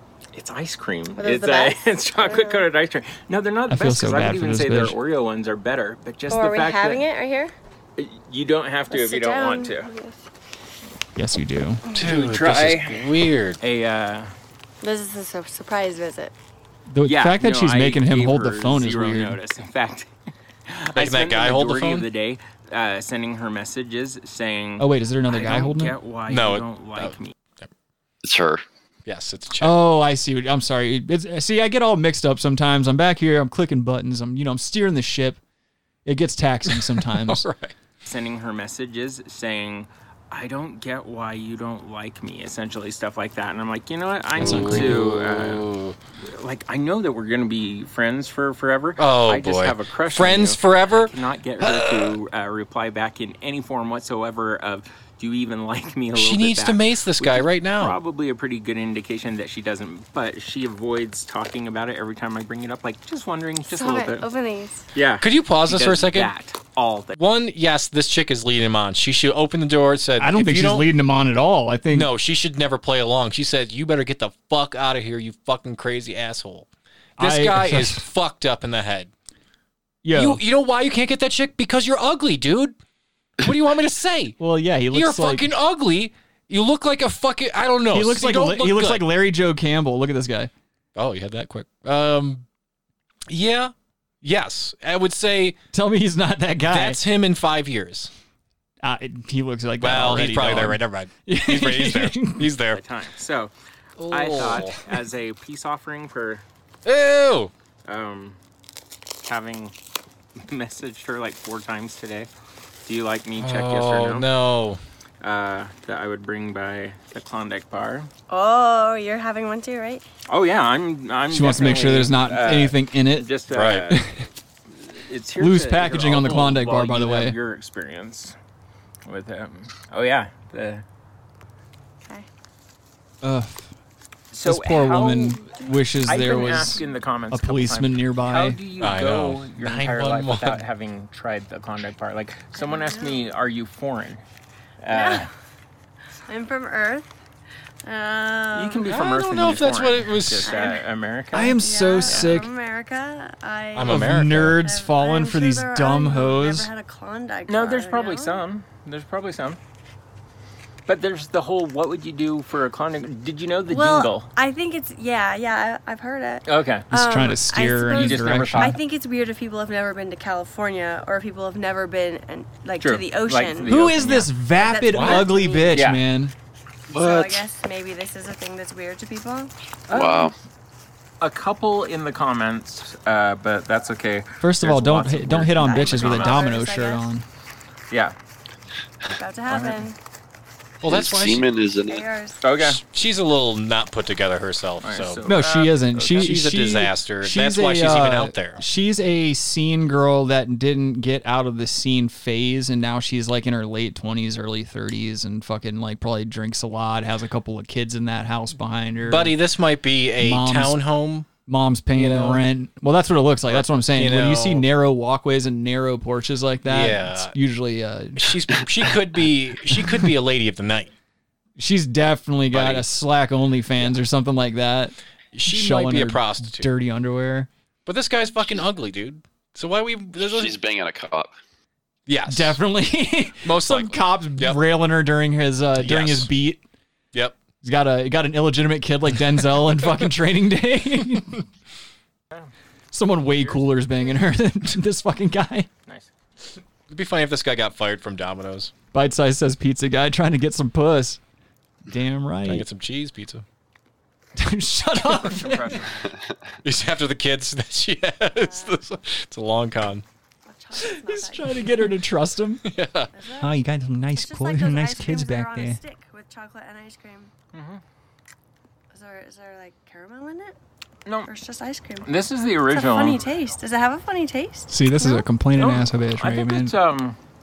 it's ice cream. Are those It's the uh, best? it's chocolate coated ice cream. No, they're not the I feel best so because I bad for would even this say their bitch. Oreo ones are better. But just oh, the are we fact having that it right here? you don't have to Let's if you sit don't down. want to. yes, you do. Dude, try. weird. A uh, This is a sur- surprise visit. The yeah, fact that no, she's I making him gave hold the her phone is zero weird. Notice. In fact, I Making that spent guy the hold the majority phone? of the day uh, sending her messages saying. Oh, wait, is there another I guy don't holding it? get Why No, you it- oh. don't like me? It's her. Yes, it's Oh, I see. What, I'm sorry. It's, see, I get all mixed up sometimes. I'm back here. I'm clicking buttons. I'm you know I'm steering the ship. It gets taxing sometimes. sending her messages saying, I don't get why you don't like me, essentially stuff like that. And I'm like, you know what? I That's need not creepy. to, uh, like, I know that we're going to be friends for forever. Oh, I just boy. have a crush Friends on you. forever? I cannot get her to uh, reply back in any form whatsoever of, do you even like me a little She bit needs to back?" mace this Which guy is right now. Probably a pretty good indication that she doesn't, but she avoids talking about it every time I bring it up. Like, just wondering, just a Stop little it. bit. Open these. Yeah. Could you pause She this for a does second? That all day. One, yes, this chick is leading him on. She should open the door. and Said, I don't "If think you she's don't- leading him on at all. I think No, she should never play along. She said, "You better get the fuck out of here, you fucking crazy asshole." This I- guy is fucked up in the head. Yo. You, you know why you can't get that chick? Because you're ugly, dude. What do you want me to say? Well, yeah, he looks you're like fucking ugly. You look like a fucking I don't know. he looks You like don't La- look he looks good. like Larry Joe Campbell. Look at this guy. Oh, you had that quick. Um, yeah, yes, I would say Tell me he's not that guy. that's him in five years. Uh, it- he looks like that Well, already, he's probably dog. there right. Never mind. He's, right- he's there. He's there. time. So I Oh. thought as a peace offering for Ew. um, having messaged her like four times today, do you like me? Check yes Oh, or no. no. Uh, that I would bring by the Klondike bar. Oh, you're having one too, right? Oh yeah, I'm. I'm She wants to make sure definitely, there's not uh, anything in it. Just uh, Right. it's here Loose to- packaging you're on the awful Klondike bar, while by you the way. have Your experience with him. Oh yeah. The, Ugh. So this poor how- woman wishes I've there been was asked in the comments a couple policeman times, nearby. How do you go your entire life 911. without having tried the Klondike bar? Like someone asked me, "Are you foreign?" Uh, I'm from Earth. Um, you can be from Earth. and be foreign. Just, uh, America. I am so sick. I'm America. I, of Nerds falling for these dumb hoes. had a Klondike. No, there's probably some. There's probably some. But there's the whole what would you do for a Klondike? Did you know the well, uh, jingle? I think it's yeah, yeah. I, I've heard it. Um, Okay. He's trying to I steer in suppose- You just never direction. I thought. think it's weird if people have never been to California or if people have never been and like True. to the Like ocean. to the Who ocean, is this yeah. vapid, What? ugly bitch, Yeah. man? So I What? guess maybe this is a thing that's weird to people. Wow. A couple in the comments, uh, but that's okay. First of There's all, don't lots of hit, don't weird hit on people in the bitches with a comments. domino shirt on. Yeah. About to happen. Well, that's why she, semen is in it. Okay. She's a little not put together herself. so. uh, No, she isn't. She, she's a she- disaster. she's that's why a, she's even uh, out there. She's a scene girl that didn't get out of the scene phase, and now she's like in her late twenties, early thirties, and fucking like probably drinks a lot, has a couple of kids in that house behind her. Buddy, this might be a Mom's- townhome. Mom's paying You know? the rent. Well, that's what it looks like. That's what I'm saying. You when know? you see narrow walkways and narrow porches like that, Yeah. it's usually uh, She's she could be she could be a lady of the night. she's definitely got Buddy. a Slack OnlyFans or something like that. She might showing be a her prostitute. Dirty underwear. But this guy's fucking ugly, dude. So why we? She's banging a cop. Yes, Definitely. Most Some cops railing her during his uh, during Yes. his beat. Yep. He's got a he got an illegitimate kid like Denzel in fucking Training Day. Someone way cooler is banging her than this fucking guy. It'd be funny if this guy got fired from Domino's. Bite size says pizza guy trying to get some puss. Damn Can I get right. some cheese pizza? Shut up. He's after the kids that she has. It's a long con. He's trying to get her to trust him. Yeah. Oh, you got some nice, Just clo- like those nice ice kids creams that are back on a there. stick with chocolate and ice cream. Mm-hmm. Is there is there like caramel in it? No. Or it's just ice cream. This is the It's a original. funny taste. Does it have a funny taste? See, this is a complaining No, ass bitch, I right, think man? it's um.